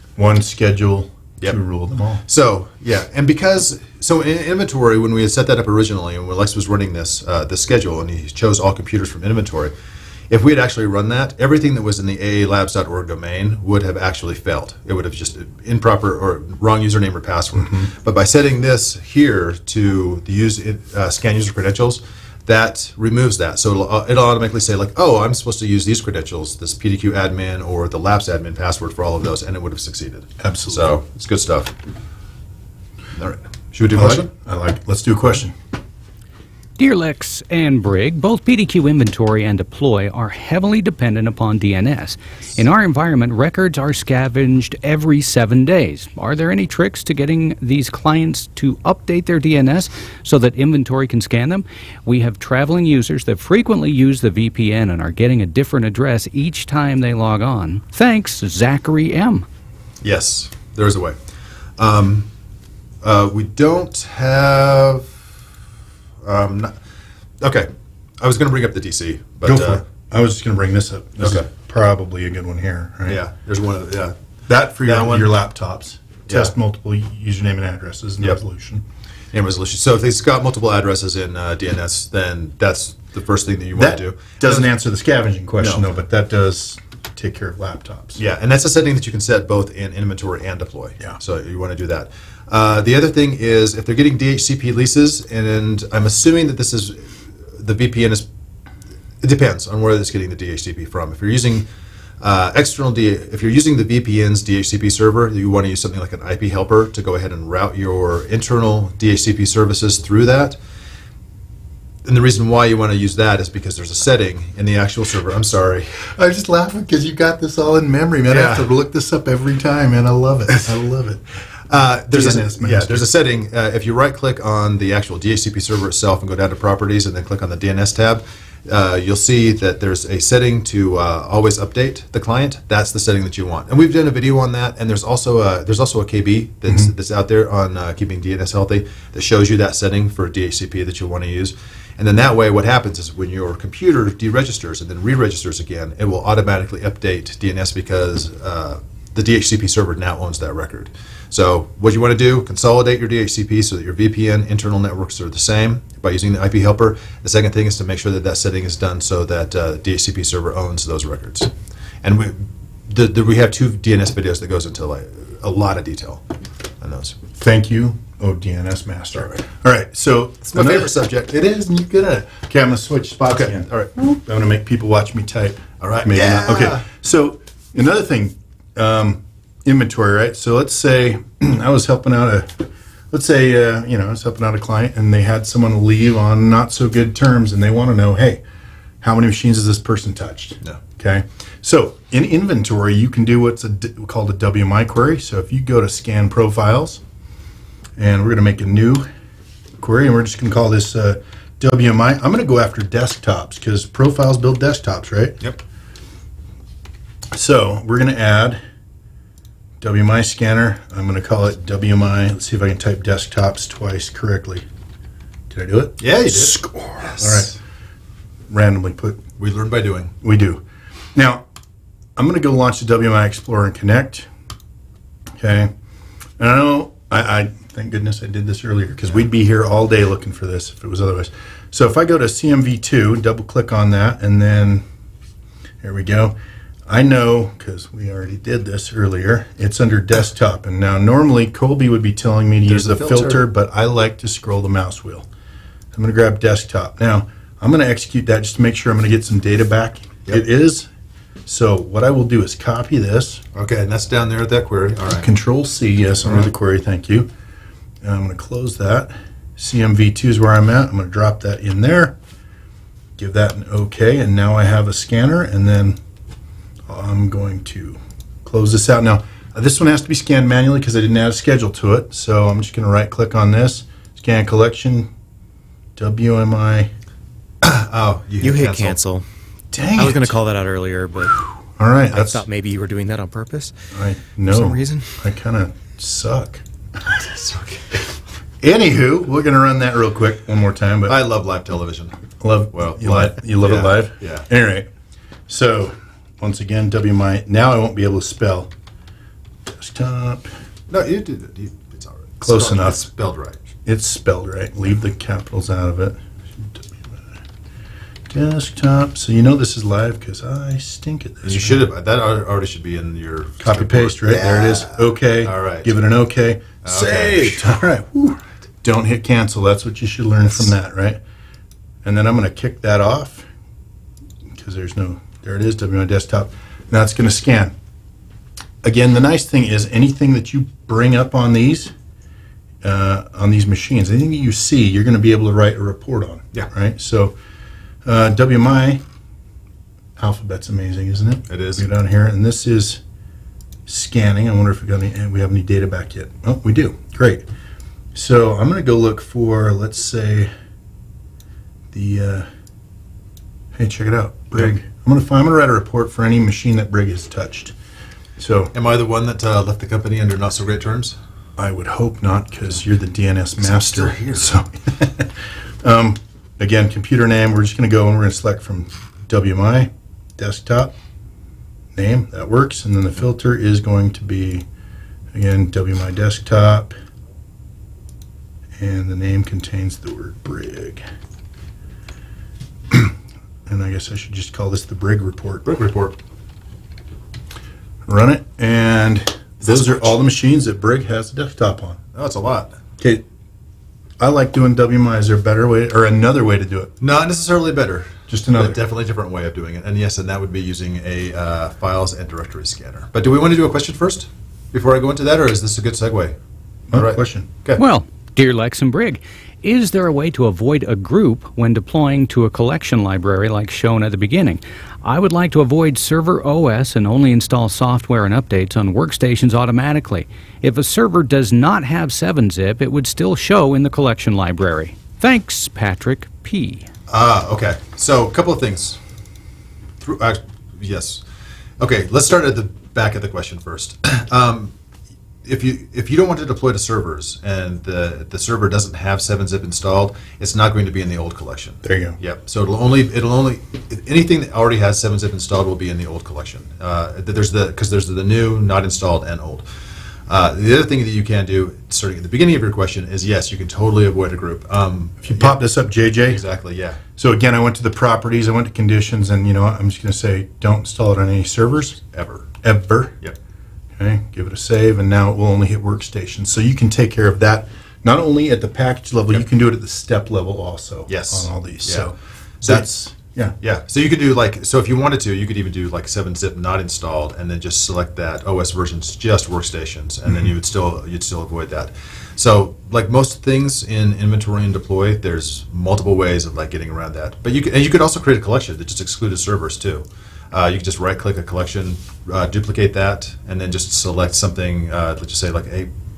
one schedule Yep. to rule them all. So yeah, and because so in inventory when we had set that up originally, and when Lex was running this uh, this schedule, and he chose all computers from inventory, if we had actually run that, everything that was in the aalabs.org domain would have actually failed. It would have just improper or wrong username or password. But by setting this here to the use uh, scan user credentials, that removes that. So it'll, uh, it'll automatically say like, oh, I'm supposed to use these credentials, this PDQ admin or the Labs admin password for all of those, and it would have succeeded. Absolutely. So it's good stuff. All right. Should we do a I like, question? I like. Let's do a question. Dear Lex and Brig, both PDQ inventory and deploy are heavily dependent upon DNS. In our environment, records are scavenged every seven days. Are there any tricks to getting these clients to update their DNS so that inventory can scan them? We have traveling users that frequently use the VPN and are getting a different address each time they log on. Thanks, Zachary M. Yes, there is a way. Um, uh, we don't have. Um, not, okay, I was going to bring up the DC, but Go for uh, it. I was just going to bring this up. This Okay. is probably a good one here. Right? yeah, there's one of the, yeah. That for your, That one? your laptops. Test multiple username and addresses and Yep. resolution. name resolution. So if it's got multiple addresses in uh, DNS, then that's the first thing that you want to do. doesn't answer the scavenging question No. though, but that does take care of laptops. Yeah, and that's a setting that you can set both in inventory and deploy. Yeah. So you want to do that. Uh, the other thing is if they're getting DHCP leases, and I'm assuming that this is the VPN is. It depends on where it's getting the DHCP from. If you're using uh, external D, if you're using the VPN's DHCP server, you want to use something like an IP helper to go ahead and route your internal DHCP services through that. And the reason why you want to use that is because there's a setting in the actual server. I'm sorry. I was just laughing because you got this all in memory, man. I have to look this up every time, and I love it. I love it. Uh, there's DNS a, yeah, there's a setting. Uh, if you right click on the actual DHCP server itself and go down to properties and then click on the DNS tab, uh, you'll see that there's a setting to uh, always update the client. That's the setting that you want. And we've done a video on that. And there's also a, there's also a KB that's, that's out there on uh, keeping DNS healthy that shows you that setting for DHCP that you want to use. And then that way, what happens is when your computer deregisters and then re-registers again, it will automatically update DNS because uh, the DHCP server now owns that record. So what you want to do, consolidate your DHCP so that your VPN internal networks are the same by using the IP helper. The second thing is to make sure that that setting is done so that uh, DHCP server owns those records. And we, the, the, we have two DNS videos that goes into like a lot of detail on those. Thank you, oh DNS master. All right, so it's my favorite subject. It is, and you're good at it. Okay, I'm gonna switch spots Okay, again. all right. I'm gonna make people watch me type. All right. Maybe Yeah. not. Okay, so another thing, um, inventory, right? So let's say I was helping out a, let's say uh, you know I was helping out a client and they had someone leave on not so good terms, and they want to know, hey, how many machines has this person touched? No. Okay. So in inventory, you can do what's a called a WMI query. So if you go to scan profiles, and we're going to make a new query, and we're just going to call this uh, WMI. I'm going to go after desktops because profiles build desktops, right? Yep. So we're going to add WMI scanner. I'm going to call it WMI. Let's see if I can type desktops twice correctly. Did I do it? Yeah, you did. Score. Yes. All right. Randomly put We learn by doing. we do. Now, I'm going to go launch the WMI Explorer and connect. Okay. And I know, I, I thank goodness I did this earlier because we'd be here all day looking for this if it was otherwise. So if I go to CIMV2, double click on that, and then here we go. I know because we already did this earlier. It's under desktop, and now normally Colby would be telling me to use the filter. filter. but I like to scroll the mouse wheel. I'm going to grab desktop. Now, I'm going to execute that just to make sure I'm going to get some data back. Yep. It is. So what I will do is copy this, Okay, and that's down there at that query. All right. Control C, yes, under the uh-huh. query, thank you. And I'm going to close that. CIMV2 is where I'm at. I'm going to drop that in there. Give that an OK, and now I have a scanner, and then I'm going to close this out. Now, uh, this one has to be scanned manually because I didn't add a schedule to it. So I'm just going to right click on this, scan collection, WMI. Oh, you, You hit cancel. cancel. Dang I was going to call that out earlier, but All right, I thought maybe you were doing that on purpose. I know. some reason. I kind of suck. It's okay. Anywho, we're gonna run that real quick one more time. But I love live television. love Well, you live. li- you love Yeah, it live. yeah. Anyway, so once again, WMI. Now I won't be able to spell desktop. No, you did it. You, it's all right. Close Spelled- enough. It's spelled right. It's spelled right. Leave the capitals out of it. desktop. So you know this is live because I stink at this. You should have that already should be in your Copy paste, right? There it is. Okay. All right. Give it an okay. Saved. All right. Whew. Don't hit cancel. That's what you should learn from that, right? And then I'm going to kick that off because there's no, there it is, WMI desktop. Now it's going to scan. Again, the nice thing is anything that you bring up on these, uh, on these machines, anything that you see, you're going to be able to write a report on. Yeah. Right? So uh, WMI alphabet's amazing, isn't it? It is. Go down here, and this is scanning. I wonder if we got any, and we have any data back yet. Oh, we do. Great. So I'm going to go look for, let's say, the. Uh, hey, check it out, Brig. I'm going to find. I'm to write a report for any machine that Brig has touched. So Am I the one that uh, left the company under not so great terms? I would hope not, because you're the DNS master. still here. So, um, again, computer name. We're just going to go and we're going to select from WMI desktop name. That works, and then the filter is going to be again WMI desktop, and the name contains the word Brig. And I guess I should just call this the Brig report. Brig report. Run it, and those are all the machines that Brig has a desktop on. Oh, that's a lot. Okay, I like doing WMI. Is there a better way or another way to do it? Not necessarily better. Just another. But definitely different way of doing it. And yes, and that would be using a uh, files and directory scanner. But do we want to do a question first before I go into that, or is this a good segue? Oh, All right. Question. Okay. Well, dear Lex and Brig, is there a way to avoid a group when deploying to a collection library like shown at the beginning? I would like to avoid server OS and only install software and updates on workstations automatically. If a server does not have 7-zip, it would still show in the collection library. Thanks, Patrick P. Ah, okay. So a couple of things. Through, uh, yes. Okay, let's start at the back of the question first. Um, if you if you don't want to deploy to servers and the the server doesn't have 7-zip installed, it's not going to be in the old collection. There you go. Yep. So it'll only it'll only anything that already has 7-zip installed will be in the old collection. Uh, there's the because there's the new, not installed, and old. Uh, the other thing that you can do, starting at the beginning of your question, is yes, you can totally avoid a group. Um, If you pop this up, JJ. exactly, yeah. So again, I went to the properties. I went to conditions, and you know, what? I'm just going to say, don't install it on any servers Ever. ever. Yep. Okay. Give it a save, and now it will only hit workstations. So you can take care of that not only at the package level, you can do it at the step level also. Yes. On all these. Yeah. So, So- that's yeah. Yeah, so you could do like so if you wanted to, you could even do like seven zip not installed, and then just select that OS versions just workstations, and then mm-hmm. you would still you'd still avoid that. So like most things in inventory and deploy, there's multiple ways of like getting around that. But you could and you could also create a collection that just excluded servers too. Uh, you can just right click a collection, uh, duplicate that, and then just select something. Uh, let's just say like a